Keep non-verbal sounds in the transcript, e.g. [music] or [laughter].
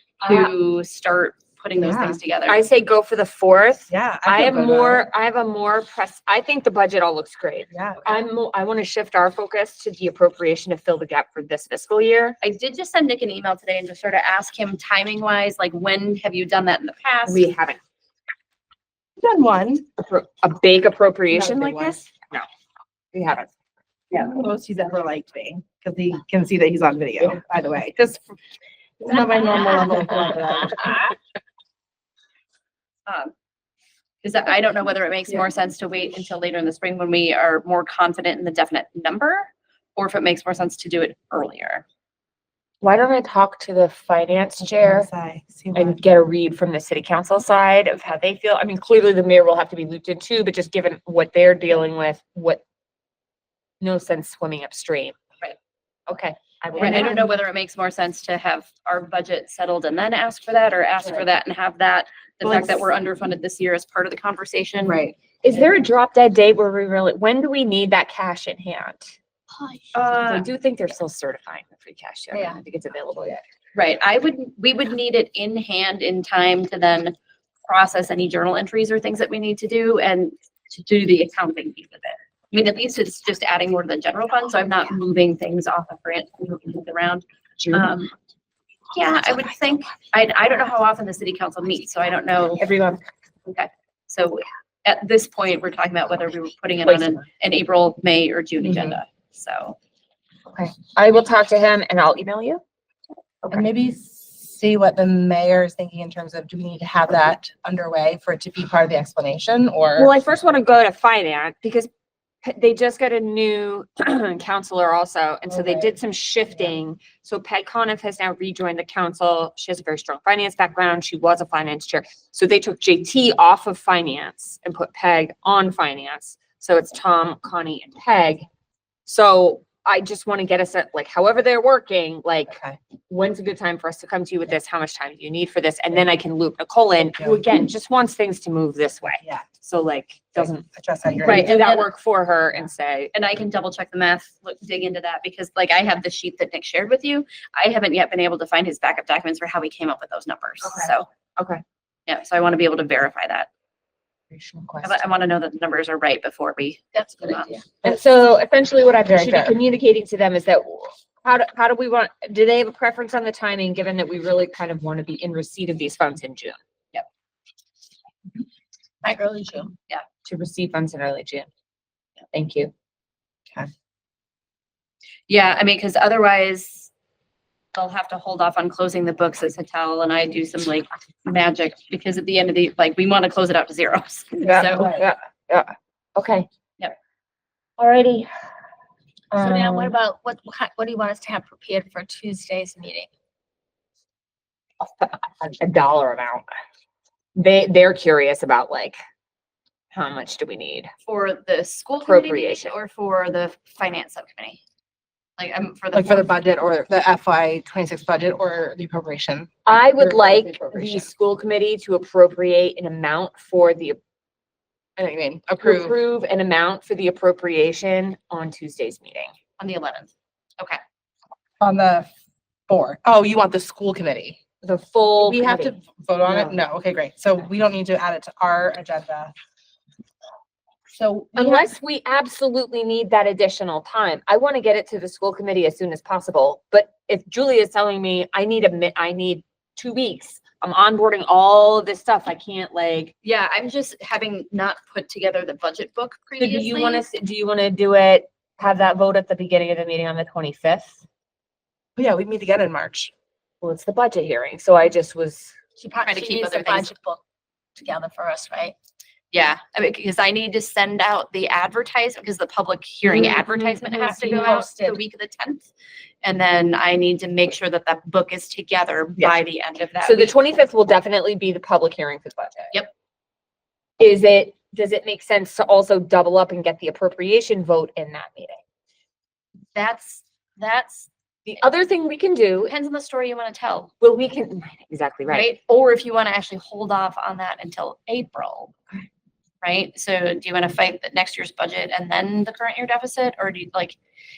to start putting those Yeah. things together? I say go for the fourth. Yeah. I feel have good about it. more, I have a more press, I think the budget all looks great. Yeah. I'm, mo- I want to shift our focus to the appropriation to fill the gap for this fiscal year. I did just send Nick an email today and just sort of ask him timing wise, like, when have you done that in the past? We haven't, Done one. appro- a big appropriation Not a big like one. this? No, we haven't. Most he's ever liked me because he can see that he's on video, by the way, just. It's not my normal level of politeness. Because Um, I don't know whether it makes more sense to wait until later in the spring when we are more confident in the definite number, or if it makes more sense to do it earlier. Why don't I talk to the finance Yes, chair I see and one. get a read from the city council side of how they feel? I mean, clearly the mayor will have to be looped in too, but just given what they're dealing with, what, no sense swimming upstream. Right. Okay. I will. And I don't know whether it makes more sense to have our budget settled and then ask for that, or ask for Right. that and have that, the Well, fact that it's- we're underfunded this year as part of the conversation. Right. Is there a drop dead date where we really, when do we need that cash in hand? 'Cause I Uh, do think they're still certifying the free cash. yet. I Yeah. don't think it's available yet. right, I would, we would need it in hand in time to then process any journal entries or things that we need to do and to do the accounting piece of it. I mean, at least it's just adding more to the general fund, so I'm not moving things off of grant, moving things around. Um, yeah, I would think, I, I don't know how often the city council meets, so I don't know. Everyone. So at this point, we're talking about whether we were putting it on an, an April, May or June Mhm. agenda. So I will talk to him and I'll email you. And maybe see what the mayor is thinking in terms of, do we need to have that underway for it to be part of the explanation Well, or? I first want to go to finance because Pe- they just got a new [clears throat] counselor also, and so they Alright. did some shifting. So Peg Coniff has now rejoined the council. She has a very strong finance background. She was a finance chair. So they took JT off of finance and put Peg on finance. So it's Tom, Connie, and Peg. So I just want to get us at, like, however they're working, like, Okay. when's a good time for us to come to you with this? How much time do you need for this? And then I can loop Nicole in, Thank who you. again, just wants things to move this way. Yeah. So like, doesn't Address that. you're- Right, do and that then- work for her and say, and I can double check the math, look, dig into that because like I have the sheet that Nick shared with you. I haven't yet been able to find his backup documents for how he came up with those numbers. Okay. So, okay. yeah, so I want to be able to verify that. I wa- Request. I want to know that the numbers are right before we. That's a good idea. "Oh, And so essentially what I Very should be good. communicating to them is that how do, how do we want, do they have a preference on the timing, given that we really kind of want to be in receipt of these funds in June? By early June. To receive funds in early June? Thank you. Yeah, I mean, because otherwise they'll have to hold off on closing the books as Hatel and I do some like magic because at the end of the, like, we want to close it out to zeros. [laughs] So yeah, yeah. Okay. Yep. Alrighty. So now what Um, about, what, what- what do you want us to have prepared for Tuesday's meeting? a dollar amount. They, they're curious about like, how much do we need? for the school committee meeting Appropriation. or for the finance subcommittee? Like, I'm for the. Like for the fourth- budget or the FY twenty-six budget or the appropriation. I Your would vote is like the appropriation. school committee to appropriate an amount for the, I know what you mean. to approve an amount for the appropriation on Tuesday's meeting. On the eleventh. Okay. On the four. Oh, you want the school committee? The full We have to committee. vote on it? No. No, okay, great. So we don't need to add it to our agenda. So. we have- Unless we absolutely need that additional time. I want to get it to the school committee as soon as possible. But if Julie is telling me I need a mi- I need two weeks, I'm onboarding all of this stuff. I can't like, Yeah, I'm just having not put together the budget book so do previously. you want to, do you want to do it? Have that vote at the beginning of the meeting on the twenty-fifth? Oh, Yeah, we meet again in March. Well, it's the budget hearing, so I just was. She Try to probably keep needs the other things- budget book together for us, right? Yeah, I mean, because I need to send out the advertisement, because the public hearing Mhm, advertisement mhm, has to mhm, go out the posted. week of the tenth. And then I need to make sure that that book is together Yes. by the end of that So the week. twenty-fifth will definitely be the public hearing for the budget. Yep. Is it, does it make sense to also double up and get the appropriation vote in that meeting? That's, that's, The other thing we can do, depends on the story you want to tell, well, we can, right, exactly right. right? Or if you want to actually hold off on that until April. right? So do you want to fight the next year's budget and then the current year deficit, or do you like?